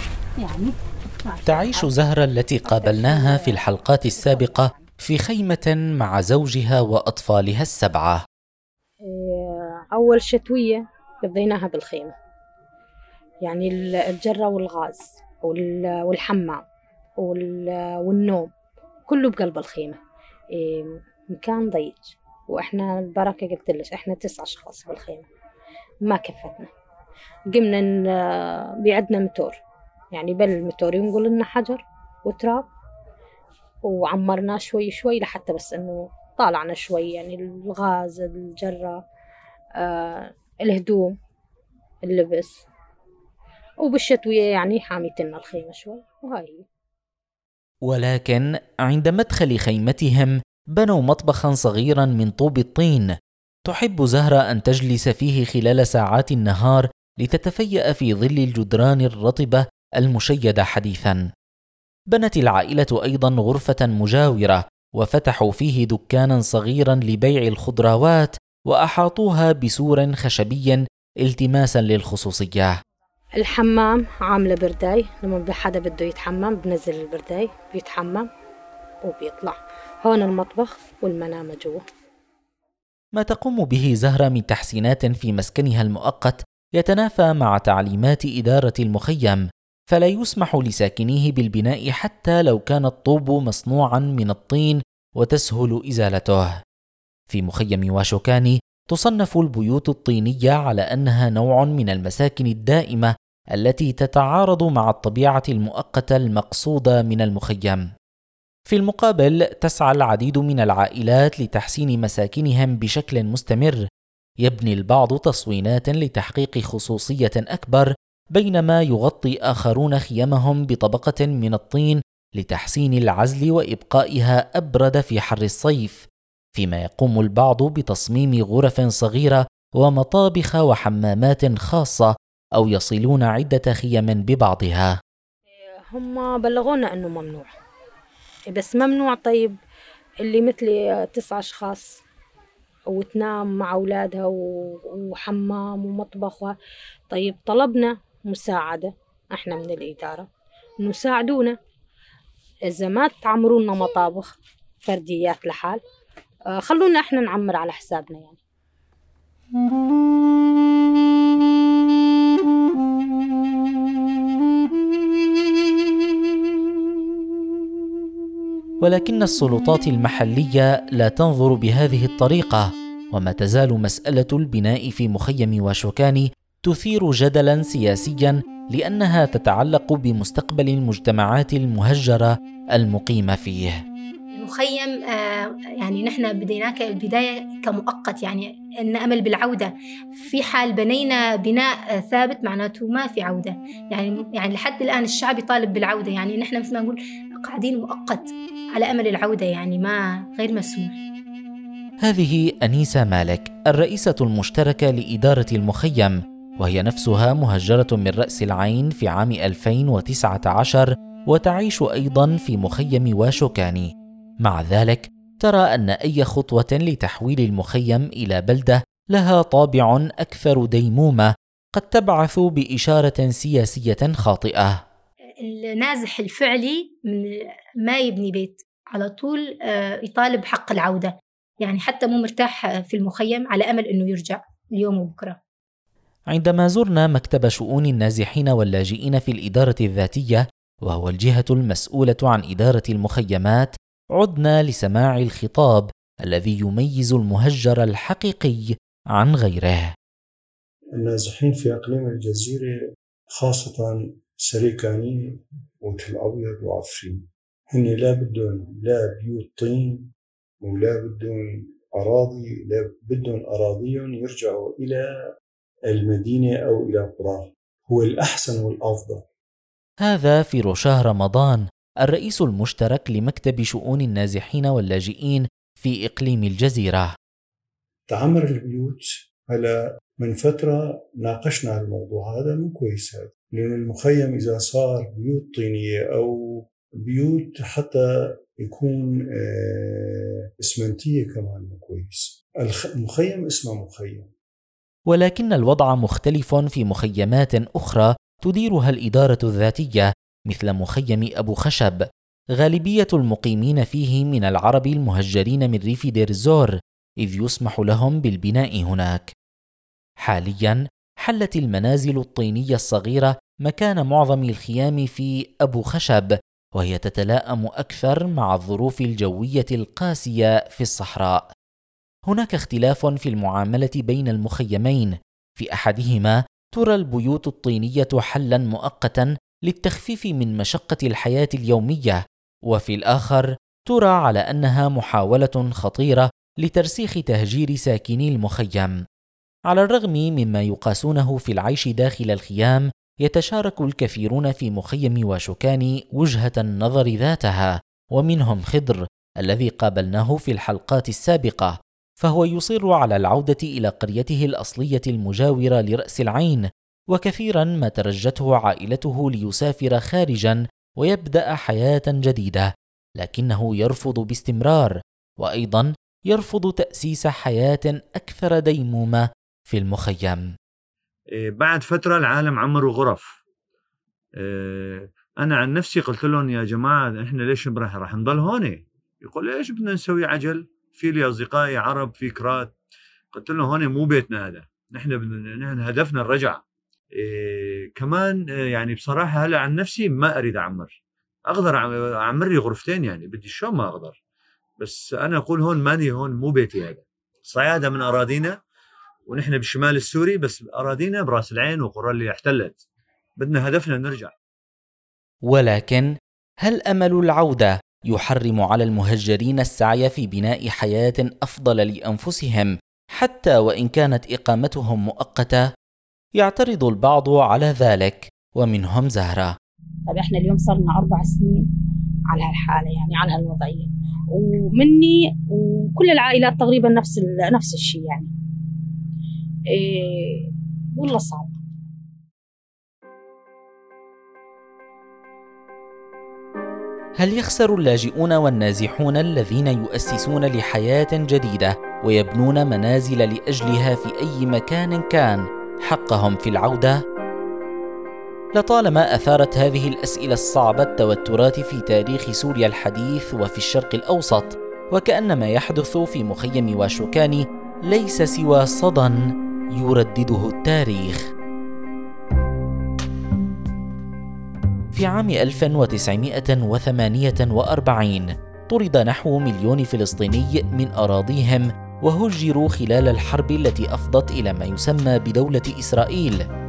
يعني تعيش زهرة التي قابلناها في الحلقات السابقة في خيمة مع زوجها وأطفالها السبعة. أول شتوية قضيناها بالخيمة. يعني الجرة والغاز. والحمام والنوم كله بقلب الخيمة. إيه، مكان ضيق. وإحنا البركة قلت لك إحنا تسع أشخاص بالخيمة ما كفتنا. قمنا بيعدنا متور يعني بل المتور ينقل لنا حجر وتراب. وعمرناه شوي شوي لحتى بس إنه طالعنا شوي. يعني الغاز الجرة آه الهدوم اللبس. وبالشتوية يعني حاميتنا الخيمة شوي وهاي هي ولكن عند مدخل خيمتهم بنوا مطبخا صغيرا من طوب الطين تحب زهرة أن تجلس فيه خلال ساعات النهار لتتفيأ في ظل الجدران الرطبة المشيدة حديثا. بنت العائلة أيضا غرفة مجاورة وفتحوا فيه دكانا صغيرا لبيع الخضروات وأحاطوها بسور خشبي التماسا للخصوصية. الحمام عاملة برداي لما حدا بده يتحمم بنزل البرداي بيتحمم وبيطلع. هون المطبخ والمنامة جوا. ما تقوم به زهرة من تحسينات في مسكنها المؤقت يتنافى مع تعليمات إدارة المخيم فلا يسمح لساكنيه بالبناء حتى لو كان الطوب مصنوعا من الطين وتسهل إزالته. في مخيم واشوكاني تصنف البيوت الطينية على أنها نوع من المساكن الدائمة التي تتعارض مع الطبيعة المؤقتة المقصودة من المخيم. في المقابل تسعى العديد من العائلات لتحسين مساكنهم بشكل مستمر، يبني البعض تصوينات لتحقيق خصوصية أكبر بينما يغطي آخرون خيامهم بطبقة من الطين لتحسين العزل وإبقائها أبرد في حر الصيف فيما يقوم البعض بتصميم غرف صغيرة ومطابخ وحمامات خاصة أو يصلون عدة خيم ببعضها. هم بلغونا إنه ممنوع. بس ممنوع طيب اللي مثلي تسع أشخاص وتنام مع أولادها و- وحمام ومطبخ طيب طلبنا مساعدة إحنا من الإدارة انه ساعدونا إذا ما تعمروا لنا مطابخ فرديات لحال آه، خلونا إحنا نعمر على حسابنا يعني. ولكن السلطات المحلية لا تنظر بهذه الطريقة وما تزال مسألة البناء في مخيم واشوكاني تثير جدلا سياسيا لأنها تتعلق بمستقبل المجتمعات المهجرة المقيمة فيه. المخيم آه، يعني نحن بديناه كالبداية كمؤقت يعني أن أمل بالعودة. في حال بنينا بناء ثابت معناته ما في عودة. يعني يعني لحد الآن الشعب يطالب بالعودة. يعني نحن مثل ما نقول قاعدين مؤقت على أمل العودة يعني ما غير مسموح. هذه أنيسة مالك الرئيسة المشتركة لإدارة المخيم وهي نفسها مهجرة من رأس العين في عام 2019 وتعيش أيضا في مخيم واشوكاني. مع ذلك ترى أن أي خطوة لتحويل المخيم إلى بلدة لها طابع أكثر ديمومة قد تبعث بإشارة سياسية خاطئة. النازح الفعلي من ما يبني بيت على طول آه، يطالب حق العودة. يعني حتى مو مرتاح في المخيم على أمل أنه يرجع اليوم وبكرة. عندما زرنا مكتب شؤون النازحين واللاجئين في الإدارة الذاتية وهو الجهة المسؤولة عن إدارة المخيمات عدنا لسماع الخطاب الذي يميز المهجر الحقيقي عن غيره. النازحين في إقليم الجزيرة خاصة سريكاني وتل أبيض وعفرين. هن لا بدهم لا بيوت طين ولا بدهم أراضي لا بدهم أراضيهم يرجعوا إلى المدينة أو إلى قراها هو الأحسن والأفضل. هذا في رشاه رمضان الرئيس المشترك لمكتب شؤون النازحين واللاجئين في إقليم الجزيرة. تعمر البيوت هلا من فترة ناقشنا الموضوع هذا مو كويس هذا لأن المخيم إذا صار بيوت طينية أو بيوت حتى يكون آه، إسمنتية كمان مو كويس. المخيم اسمه مخيم. ولكن الوضع مختلف في مخيمات أخرى تديرها الإدارة الذاتية مثل مخيم أبو خشب. غالبية المقيمين فيه من العرب المهجرين من ريف دير الزور إذ يسمح لهم بالبناء هناك. حاليا حلت المنازل الطينية الصغيرة مكان معظم الخيام في أبو خشب وهي تتلائم أكثر مع الظروف الجوية القاسية في الصحراء. هناك اختلاف في المعاملة بين المخيمين. في أحدهما ترى البيوت الطينية حلا مؤقتا للتخفيف من مشقة الحياة اليومية وفي الآخر ترى على أنها محاولة خطيرة لترسيخ تهجير ساكني المخيم. على الرغم مما يقاسونه في العيش داخل الخيام يتشارك الكثيرون في مخيم واشوكاني وجهة النظر ذاتها ومنهم خضر الذي قابلناه في الحلقات السابقة فهو يصر على العودة إلى قريته الأصلية المجاورة لرأس العين وكثيرا ما ترجته عائلته ليسافر خارجا ويبدأ حياة جديدة لكنه يرفض باستمرار وأيضا يرفض تأسيس حياة أكثر ديمومة في المخيم. إيه، بعد فترة العالم عمروا غرف. إيه، أنا عن نفسي قلت لهم يا جماعة إحنا ليش راح راح نضل هون يقول ليش بدنا نسوي عجل؟ في لي أصدقائي عرب في كرات. قلت لهم هون مو بيتنا هذا. نحن بدنا نحن هدفنا الرجعة إيه كمان إيه، يعني بصراحة هلأ عن نفسي ما أريد أعمر. أقدر أعم- أعمر لي غرفتين يعني بدي شو ما أقدر. بس أنا أقول هون ماني هون مو بيتي هذا. صيادة من أراضينا ونحن بالشمال السوري بس أراضينا برأس العين وقرى اللي احتلت. بدنا هدفنا نرجع. ولكن هل أمل العودة يحرم على المهجرين السعي في بناء حياة أفضل لأنفسهم حتى وإن كانت إقامتهم مؤقتة؟ يعترض البعض على ذلك ومنهم زهرة. طيب إحنا اليوم صرنا أربع سنين على هالحالة يعني على هالوضعية ومني وكل العائلات تقريبا نفس نفس الشيء يعني. إيه والله صعب. هل يخسر اللاجئون والنازحون الذين يؤسسون لحياة جديدة ويبنون منازل لأجلها في أي مكان كان؟ حقهم في العودة؟ لطالما أثارت هذه الأسئلة الصعبة التوترات في تاريخ سوريا الحديث وفي الشرق الأوسط وكأن ما يحدث في مخيم واشوكاني ليس سوى صدى يردده التاريخ في عام 1948 طرد نحو مليون فلسطيني من أراضيهم وهجروا خلال الحرب التي أفضت إلى ما يسمى بدولة إسرائيل.